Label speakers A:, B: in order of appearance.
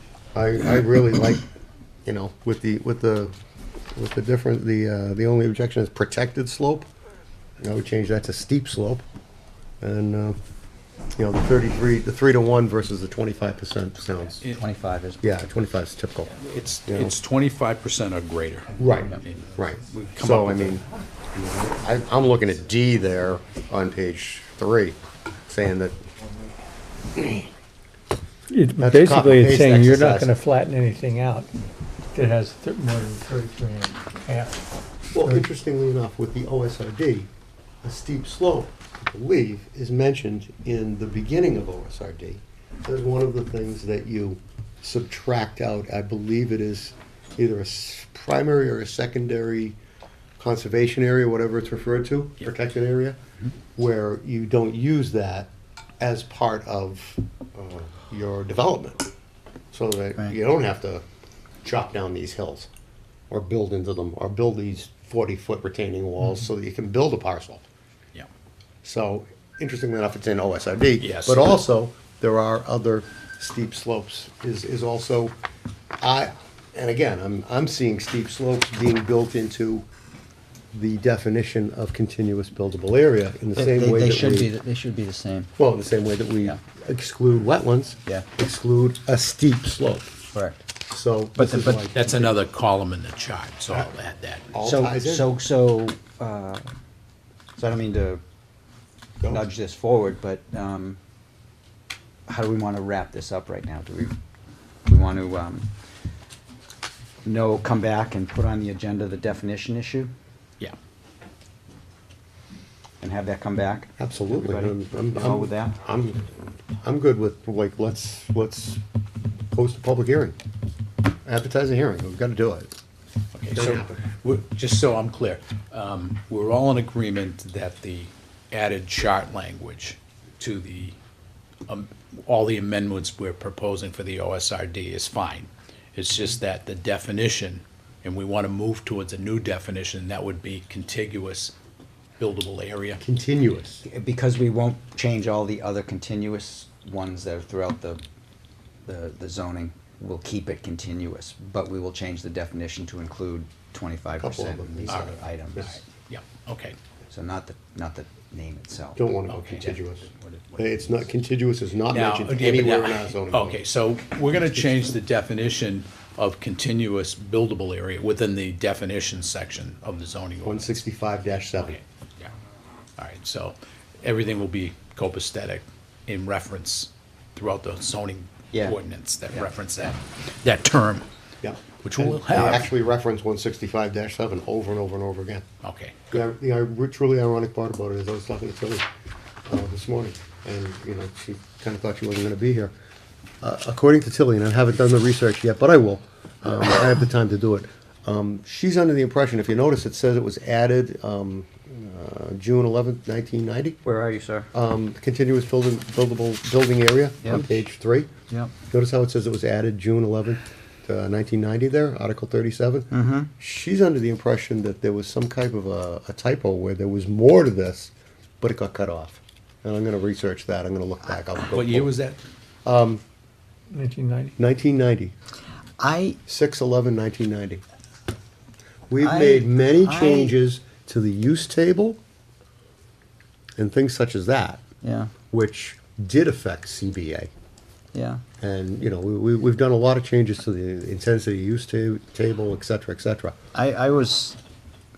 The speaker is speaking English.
A: I, I really like, you know, with the, with the, with the different, the, uh, the only objection is protected slope. I would change that to steep slope, and, uh, you know, the thirty-three, the three to one versus the twenty-five percent sounds,
B: 25 is.
A: yeah, twenty-five is typical.
C: It's,
A: Yeah.
C: it's twenty-five percent or greater.
A: Right,
C: I mean,
A: right.
C: we come up
A: So, I
C: with
A: mean, you know, I, I'm looking at D there on page three, saying that,
D: It,
A: That's a
D: basically, it's
A: copy-paste
D: saying you're not
A: exercise.
D: gonna flatten anything out that has thir- more than thirty-three and a half.
A: Well, interestingly enough, with the OSRD, a steep slope, I believe, is mentioned in the beginning of OSRD. That's one of the things that you subtract out. I believe it is either a s- primary or a secondary conservation area, whatever it's referred to, protected area, where you don't use that as part of uh, your development. So that
B: Right.
A: you don't have to chop down these hills or build into them or build these 40 foot retaining
B: Mm-hmm.
A: walls so that you can build a parcel.
C: Yeah,
A: So, interestingly enough, it's in OSRD.
C: Yes.
A: But also, there are other steep slopes is, is also, I, and again, I'm, I'm seeing steep slopes being built into the definition of continuous buildable area in the
B: They,
A: same
B: they-
A: way
B: they
A: that
B: should be,
A: we.
B: the- they should be the same.
A: Well, in the same way that we
B: Yeah.
A: exclude wetlands.
B: Yeah.
A: Exclude a steep slope.
B: Correct.
A: So
B: But
A: this
B: the-
A: is
B: but-
A: like
C: that's another column in the chart, so I'll add that.
A: all
B: so,
A: ties in.
B: so, so, uh, so I don't mean to
A: Go.
B: nudge this forward, but um, how do we want to wrap this up right now? Do we, do we want to um, no come back and put on the agenda the definition issue
C: Yeah,
B: and have that come back?
A: Absolutely.
B: Everybody,
A: I'm- I'm-
B: you all with that?
A: I'm, I'm good with, like, let's, let's post a public hearing. Advertise a hearing, we've gotta do it.
C: okay,
A: Doesn't
C: so,
A: happen.
C: we're- just so I'm clear, um, we're all in agreement that the added chart language to the, um, all the amendments we're proposing for the OSRD is fine. It's just that the definition, and we want to move towards a new definition, that would be contiguous buildable area.
A: Continuous.
B: Because we won't change all the other continuous ones that are throughout the, the, the zoning, we'll keep it continuous, but we will change the definition to include twenty-five
A: Couple of
B: percent
A: them.
B: of these other items.
C: Yeah, okay.
B: So not the, not the name itself.
A: Don't wanna go
C: Okay.
A: contiguous.
C: What it- what it
A: It's not, contiguous is not
C: Now,
A: mentioned
C: okay, but
A: anywhere
C: now-
A: in our zoning. code.
C: Okay, so we're gonna change the definition of continuous buildable area within the definition section of the zoning
A: One
C: ordinance.
A: sixty-five seven.
C: Okay, yeah. All right, so everything will be copacetic in reference throughout the zoning
B: Yeah.
C: ordinance that
B: Yeah.
C: reference that, that term.
A: Yeah.
C: Which we'll
A: And
C: have.
A: They actually reference one sixty-five seven over and over and over again.
C: Okay,
A: The, ir- the ir- truly ironic part about it is I was talking to Tilly uh, this morning, and, you know, she kind of thought she wasn't gonna be here. Uh, According to Tilly, and I haven't done the research yet, but I will, um, I have the time to do it. Um, She's under the impression, if you notice, it says it was added um, uh, June eleventh, nineteen ninety,
B: Where are you, sir?
A: Um, continuous building, buildable, building area on
B: Yeah.
A: page three.
B: Yeah.
A: Notice how it says it was added June eleventh, uh, nineteen ninety there, Article 37 Mm-hmm. She's under the impression that there was some type of a a typo where there was more to this, but it got cut off. And I'm gonna research that, I'm gonna look back.
C: what year was that?
D: Nineteen ninety.
A: Nineteen ninety,
B: I,
A: six eleven nineteen ninety. We've
B: I-
A: made many
B: I-
A: changes to the use table and things such as that,
B: yeah,
A: which did affect CBA.
B: yeah.
A: And, you know, we, we- we've done a lot of changes to the intensity use ta- table, et cetera, et cetera.
B: I, I was,